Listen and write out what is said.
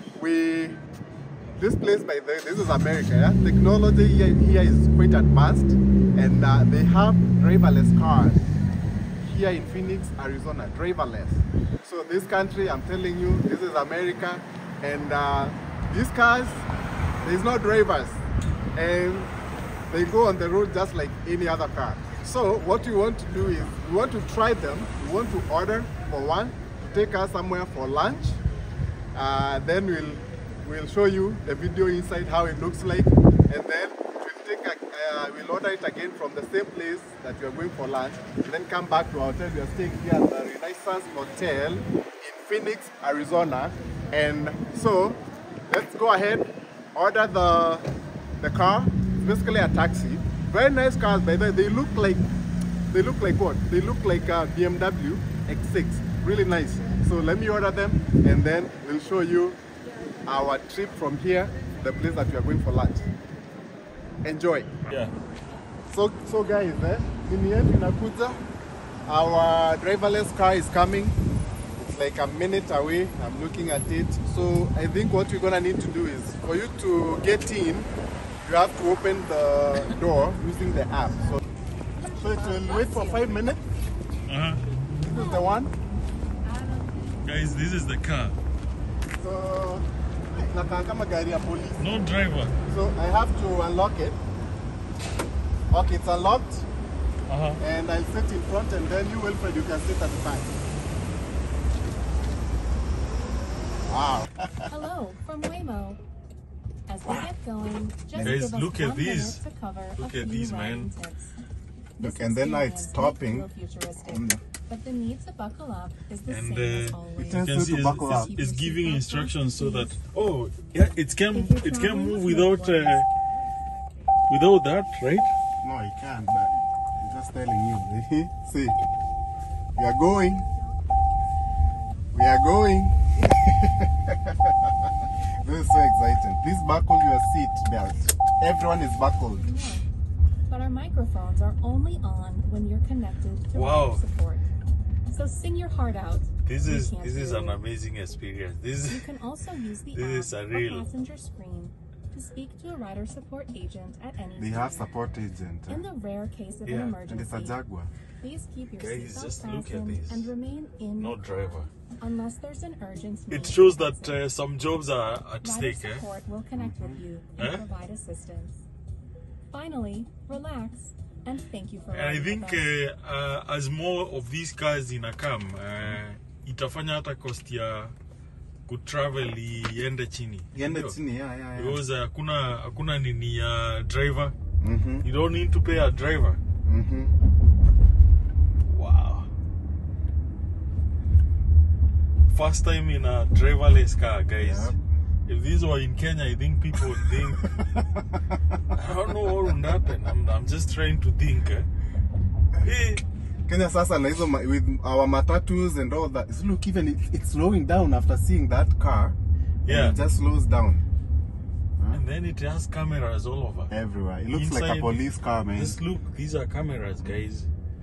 we this place by the this is America. Yeah? Technology here, here is quite advanced, and uh, they have driverless cars here in Phoenix, Arizona, driverless. So this country, I'm telling you, this is America, and uh, these cars, there's no drivers, and they go on the road just like any other car. So what we want to do is we want to try them. We want to order for one to take us somewhere for lunch. Uh, then we'll we'll show you the video inside how it looks like, and then we'll take a, uh, we'll order it again from the same place that we are going for lunch, and then come back to our hotel. We are staying here at the Renaissance Hotel in Phoenix, Arizona, and so let's go ahead order the the car. It's basically a taxi. Very nice cars, by the way. They look like they look like what? They look like a BMW X6. Really nice. So let me order them, and then we'll show you our trip from here, the place that we are going for lunch. Enjoy. Yeah. So, so guys, eh, nini yetu inakuja. Our driverless car is coming. It's like a minute away. I'm looking at it. So I think what we're gonna need to do is for you to get in, you have to open the door using the app. So, so it will wait for five minutes. Uh-huh. This is the one. Guys, this is the car. So nakaa kama police. No driver. So I have to unlock it. Okay, it's unlocked. Uh-huh. and I'll sit in front and then you Wilfred you can sit at the back. Wow. Hello from Waymo. As we get going, just Guys, give us look at these. minute to cover Look a at these, riding man. tips. Look, and then now it's experience may stopping. feel futuristic, Mm. but the need to buckle up is the And, same as uh, always. tells You you can see to it's, buckle it's, up. it's giving instructions so that oh yeah it can If it can move without uh, without that right No, he can't, but I'm just telling you. See, we are going. We are going. this is so exciting. Please buckle your seat belt. Everyone is buckled. Yeah. But our microphones are only on when you're connected to Wow. rider support. So sing your heart out. this We is this is an amazing experience this You can also use the This app is a or passenger screen to speak to a rider support agent at any time. They have support agent. In the rare case of Yeah, an and And it's a emergency, Jaguar. please keep your Guys, seatbelt just fastened and remain in no driver car unless there's an urgent need. it shows that uh, some jobs are at rider stake eh? support will connect with you and Eh? provide assistance. Finally, relax and thank you for I think uh, uh, as more of these cars inakam uh, itafanya hata cost ya kutravel iende chini Iende chini, yeah, yeah, yeah. because uh, hakuna hakuna nini ya driver Mm-hmm. you don't need to pay a driver Mm-hmm. wow first time in a driverless car guys if this were in Kenya I think people would think I don't know what would happen I'm, I'm just trying to think eh? Eh, Kenya sasa na hizo with our matatus and all that. Look, even it, it's slowing down after seeing that car. Yeah. It just slows down And then it has cameras all over. everywhere. It looks like a police car, man. Just look, these are cameras, guys.